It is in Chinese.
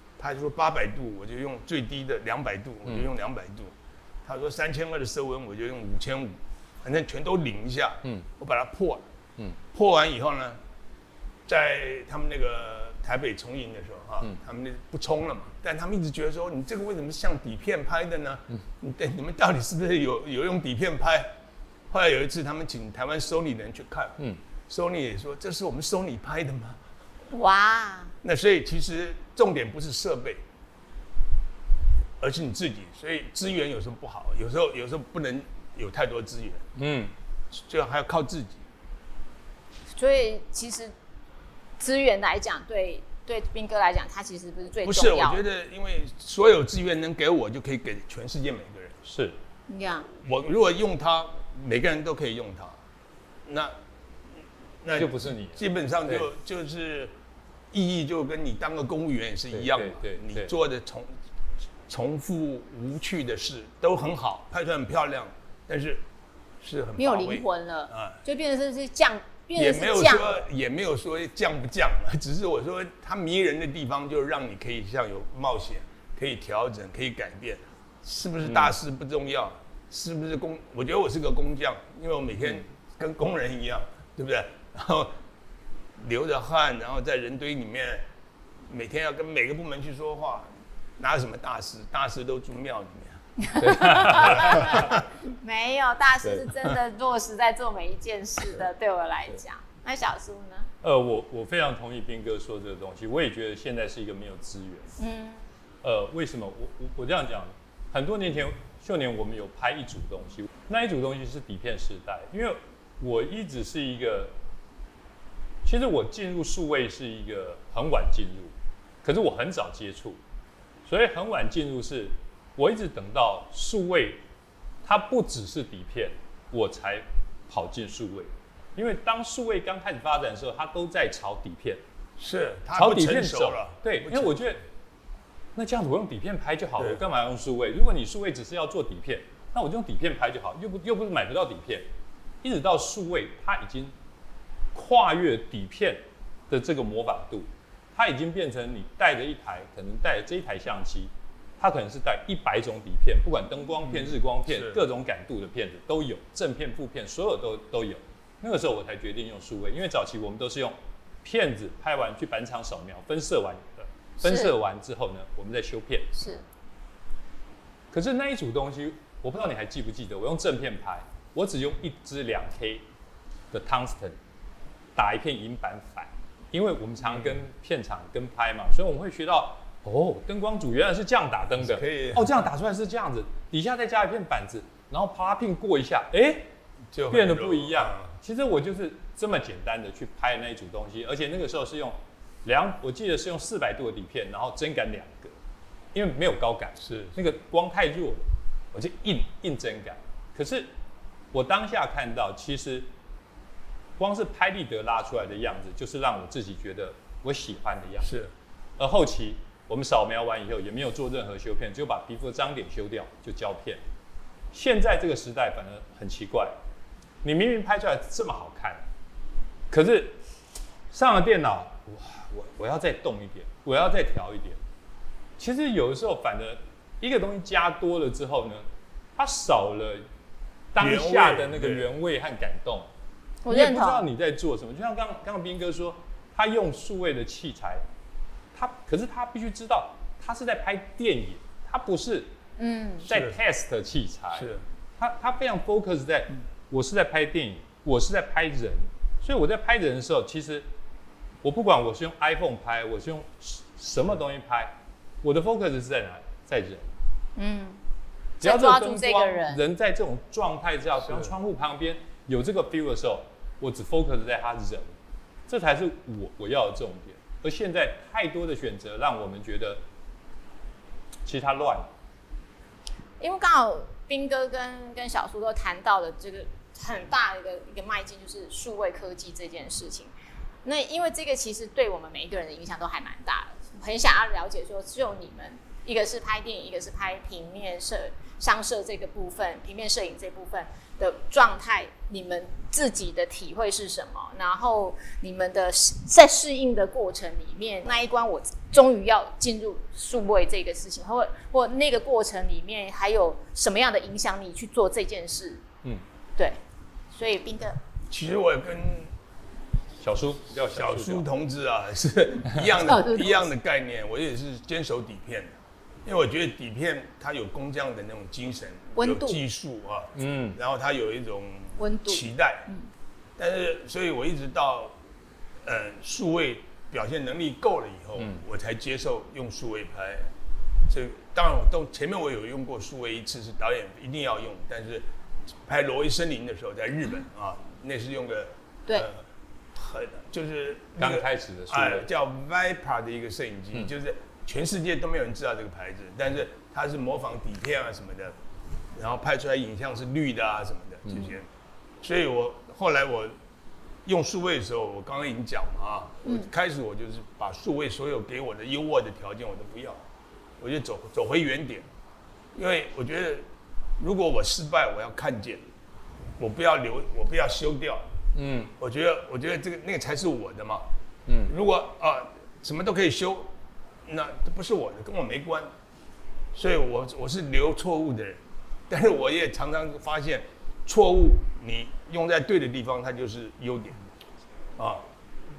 他就说八百度，我就用最低的两百度，我就用两百度。他说三千二的色温，我就用五千五，反正全都领一下。嗯，我把它破了。嗯，破完以后呢，在他们那个台北重影的时候啊，他们那不冲了嘛，但他们一直觉得说，你这个为什么像底片拍的呢？你对你们到底是不是有有用底片拍？后来有一次，他们请台湾 Sony 的人去看，嗯，Sony 也说这是我们 Sony 拍的吗？哇，那所以其实重点不是设备，而是你自己。所以资源有时候不好，有时候有时候不能有太多资源，嗯，就还要靠自己。所以其实资源来讲，对对斌哥来讲，他其实不是最不是，重我要觉得因为所有资源能给我，就可以给全世界每个人。是，你看，我如果用它，每个人都可以用它，那那就不是你，基本上就就是意义就跟你当个公务员也是一样嘛对对，对你对做的重重复无趣的事都很好，拍出来很漂亮，但是是很没有乏味灵魂了，啊。就变成是是降，也变没成有是降说，也没有说降不降， 只是我说它迷人的地方就是让你可以像有冒险，可以调整，可以改变，是不是大师不重要，是不是工？我觉得我是个工匠，因为我每天跟工人一样，对不对？然后流着汗，然后在人堆里面，每天要跟每个部门去说话，哪有什么大师？大师都住庙里面。没有大师对是真的落实在做每一件事的。对我来讲，那小苏呢？呃，我我非常同意斌哥说这个东西，我也觉得现在是一个没有资源。嗯，呃，为什么我我我这样讲？很多年前秀年我们有拍一组东西，那一组东西是底片时代，因为我一直是一个，其实我进入数位是一个很晚进入，可是我很早接触，所以很晚进入是，我一直等到数位，它不只是底片，我才跑进数位，因为当数位刚开始发展的时候，它都在炒底片，是，他朝不底成片熟走了。对，不因为成我觉得那这样子我用底片拍就好，对我干嘛用数位？如果你数位只是要做底片，那我就用底片拍就好，又不又不是买不到底片。一直到数位，它已经跨越底片的这个模仿度，它已经变成你带着一台，可能带着这一台相机，它可能是带一百种底片，不管灯光片、日光嗯片是、各种感度的片子都有，正片、负片，所有都都有。那个时候我才决定用数位，因为早期我们都是用片子拍完去板厂扫描，分色完的，分是色完之后呢，我们再修片。是可是那一组东西，我不知道你还记不记得，我用正片拍，我只用一支两 K 的 tungsten 打一片银板反，因为我们常跟片场跟拍嘛，所以我们会学到。哦，灯光组原来是这样打灯的，可以哦，这样打出来是这样子，底下再加一片板子，然后啪片过一下，哎、就很变得柔不一样嗯。其实我就是这么简单的去拍那一组东西，而且那个时候是用两，我记得是用四百度的底片，然后针感两个，因为没有高感，是那个光太弱了，我就硬硬针感。可是我当下看到，其实光是拍立得拉出来的样子，就是让我自己觉得我喜欢的样子。是，而后期我们扫描完以后，也没有做任何修片，只有把皮肤的脏点修掉，就胶片。现在这个时代反而很奇怪，你明明拍出来这么好看，可是上了电脑，哇，我我要再动一点，我要再调一点。其实有的时候，反而一个东西加多了之后呢，它少了当下的那个原味对原味和感动。我你也认不知道同，你在做什么。就像刚刚刚斌哥说，他用数位的器材，他可是他必须知道，他是在拍电影，他不是嗯，在是 test 器材。是他他非常 focus 在，嗯我是在拍电影，我是在拍人，所以我在拍人的时候，其实我不管我是用 iPhone 拍，我是用什什么东西拍，我的 focus 是在哪？在人。嗯，只要在抓这住种这灯个光，人在这种状态之下，比方是窗户旁边有这个 feel 的时候，我只 focus 在他人，这才是我我要的重点。而现在太多的选择让我们觉得，其实他乱了，因为刚好斌哥跟跟小苏都谈到了这个很大的一个一个迈进，就是数位科技这件事情。那因为这个其实对我们每一个人的影响都还蛮大的，很想要了解说，只有你们一个是拍电影，一个是拍平面摄商摄这个部分，平面摄影这部分的状态，你们自己的体会是什么？然后你们的适在适应的过程里面，那一关我终于要进入数位这个事情，或或那个过程里面还有什么样的影响你去做这件事？嗯，对，所以斌哥，其实我跟小叔叫小叔苏同志啊， 是一样哦对的对一样的概念，我也是坚守底片的，因为我觉得底片它有工匠的那种精神，温有度技术啊，嗯，然后它有一种温度期待，但是所以我一直到呃数位表现能力够了以后，嗯我才接受用数位拍。这当然我都前面我有用过数位一次，是导演一定要用，但是拍《挪威森林》的时候在日本啊，那是用的对呃很就是那个刚开始的数哎位，叫 Vipa 的一个摄影机，嗯就是全世界都没有人知道这个牌子，但是它是模仿底片啊什么的，然后拍出来影像是绿的啊什么的这些。嗯所以我后来我用数位的时候，我刚刚已经讲了啊，我开始我就是把数位所有给我的优渥的条件我都不要，我就走走回原点，因为我觉得如果我失败，我要看见，我不要留，我不要修掉。嗯我觉得，我觉得这个那个才是我的嘛。嗯如果啊、什么都可以修，那这不是我的，跟我没关。所以我我是留错误的人，但是我也常常发现，错误你用在对的地方，它就是优点，啊，